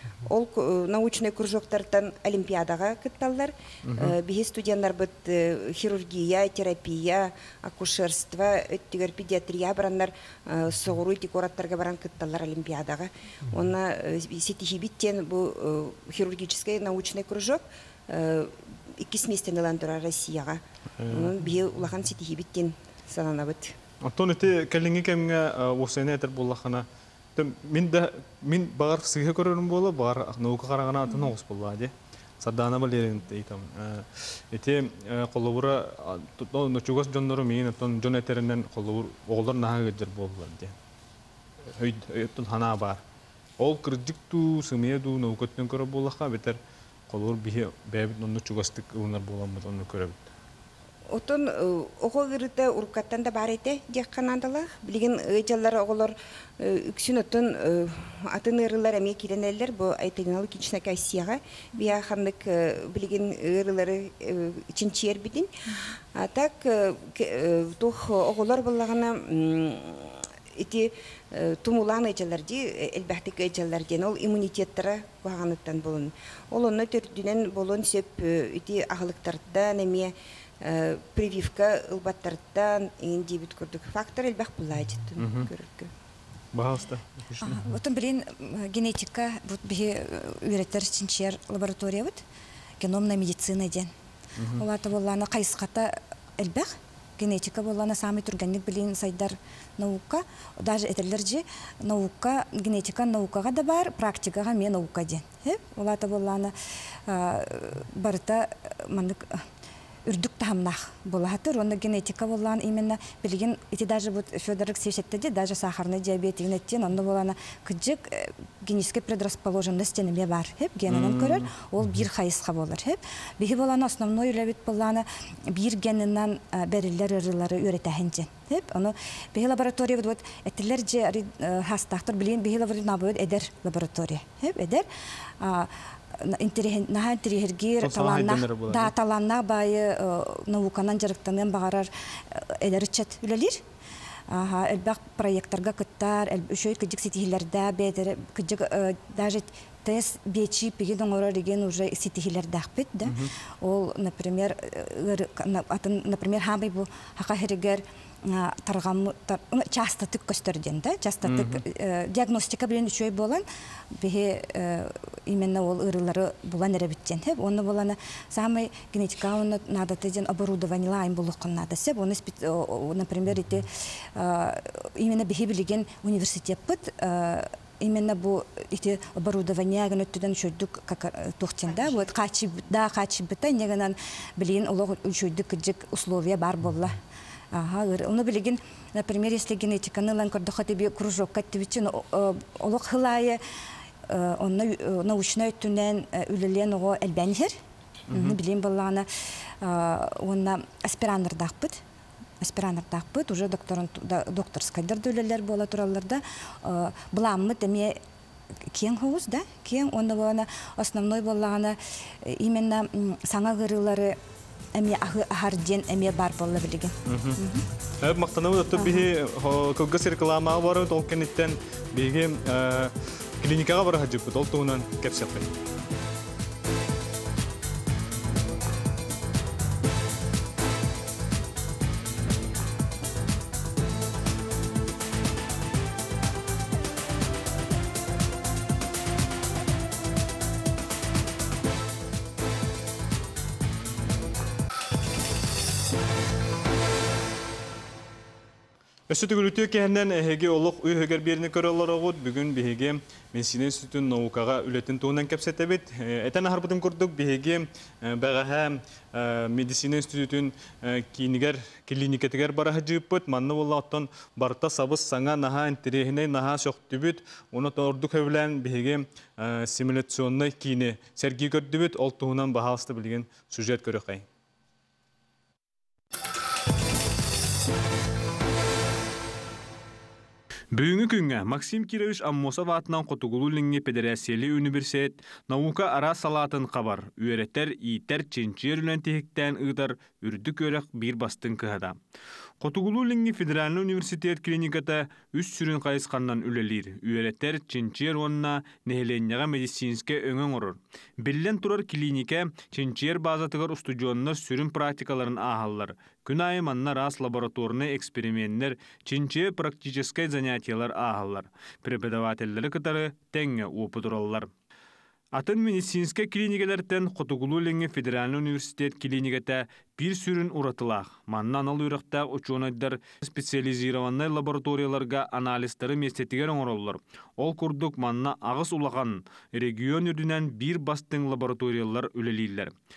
Ол э, научный кружоктардан олимпиадага кытталлар. Э, Биһи студенттар бит э, хирургия, терапия, акушерство, өттүгер педиатрия бараннар соғыру декораттарга баран кытталлар олимпиадага. Онна сетихибиттен бу э, хирургический научный кружок э, иккис местен ылан тура Россияга. Онун биһи улахан сетихибиттен сананабыт. Антон эти келинге кемге осене этер буллахана. Мин да мин багар сыгы көрөрүм бола, багар наука карагана атын огус болла ди. Садана балерин дейтам. Эти ночугас тон жон этеринен хана бар. Ол кырдык ту сымыя ду боллаха бетер көрөбүт. Отон э, ого гырыта уркаттан да бар ите дехканандала. Билген ыжаллар э, оголор э, үксүн отон атын ырылар эме киренелер бу айтынал кичне кассияга бия ханнык билген ырылары чинчер бидин. А так тух оголор буллагына ити тумулан эчелер ди элбәхтик эчелер ди ул иммунитеттары баганыттан булын. Ол оны төрдүнен болон сөп ити агылыктарда неме прививка ылбаттардан индибит көрдүк фактор элбах булайжыттын көрөргө Пожалуйста. Отын білен м, генетика вот бе үйреттер чинчер лаборатория вот геномная медицина ден. Олата болланы кайсыката элбэх генетика болланы самый турганник билин сайдар наука даже этелер же наука генетика наукага да бар практикага мен наука ден. Олата болланы барыта манык үрдүк тахамнах булатыр онда генетика боллан именно билген ити даже вот Федорик сешетте даже сахарный диабет игнеттен онда болана кыжык э, генетическая предрасположенность неме бар хеп генинен көрөр ол бир хайысқа болар хеп. Биги болана основной үлебит болланы бир генинен э, берилер ырылары үйретәһинче хеп. Оны биги лаборатория вот этилер же э, хастахтар билген биги лаборатория эдер лаборатория хеп эдер. А, интерехин наха интерехиргир Сол саға таланна да таланна байы э, науканан жарыктанын багарар эдеричет үлелир Аха, элбак проекттарга кыттар, өшөй кыжык ситихилердә бедер, кыжык э, даже тест бечи пиги доңора деген уже ситихилердә бит да. Ол, например, э, атын, например, хамый бу хака херегер таргам часто тык көстөрден да, часто тык э, диагностика белән үчөй болан беге э, именно ол ырылары булан эребиттен. Хеп, оны самый генетика оны надо теден оборудование лайм булукын надо. Сеп, оны например, ите э, именно беге билеген университет бит э, именно бу ити оборудование гына өттүдөн шөйдүк как тухтенда вот качы да качы бита негенен билин улог шөйдүк кыжык условия бар болла. Ага, оны билеген, например, если генетиканы лан көрдөх тебе кружок каттыбичин олог хылайы онны научный өттүнен үлелен ого элбенхер. Билин болланы онна аспирандырдакпыт. Аспирандырдакпыт, уже докторын докторскайдар дүлелер бола тураларда буламмы деме кең хоуз да кең оны болана основной боллагана именно саңа ахы ахарден эме бар болла билеген Әп мақтанау да биһи кылгыс реклама бары тол кенеттен биһи клиникага бара хаҗып тол туунан кепсеппен. Өсі түгіліті кәһінен әхеге олық үйhöгер беріні көрілер оғыд, бүгін бігеге Менсине сүтін наукаға үлетін туынан кәпсетті бет. Әтән ахарбытын көрдік бігеге бәғәһә медицина институтын кейінігер клиникетігер бара жиып бөт, манны болла оттан барта сабыз саңа наха интерехіне наха сөқтү бөт, оны тордuk хөвлән бігеге симуляционный кейіні сәргі көрді бөт, ол туынан бағалысты білген сюжет көрі қай. Бүгінгі күнге Максим Кирович Аммосов атынан Қотугулу Линге Педерасиялы университет наука ара салатын қабар. Үйреттер ийтер ченчер үлен техіктен ұйдар үрдік өрек бір бастың кыхада. Қотугулу Линге Федеральный университет клиниката үс сүрін қайысқаннан үлелер. Үйреттер ченчер онына нехеленняға медицинске өңін ұрыр. Биллен турар клиника ченчер базатығыр устудионнар сүрін практикаларын ағалар. Күн айы манна рас лабораторный эксперименттер, чинче практическай занятиялар ағалар. Преподавательдері кытары тәңе опытыралар. Атын медицинске клиникалардан Қотугулу Ленге Федеральный университет клиниката bir сүрін уратылақ. Маннан ал үйрақта ученыйдар специализированный лабораторияларға анализтары местетігер оңыролылар. Ол күрдік манна ағыс улаған регион үрдінен бір бастың лабораториялар үлелейлер.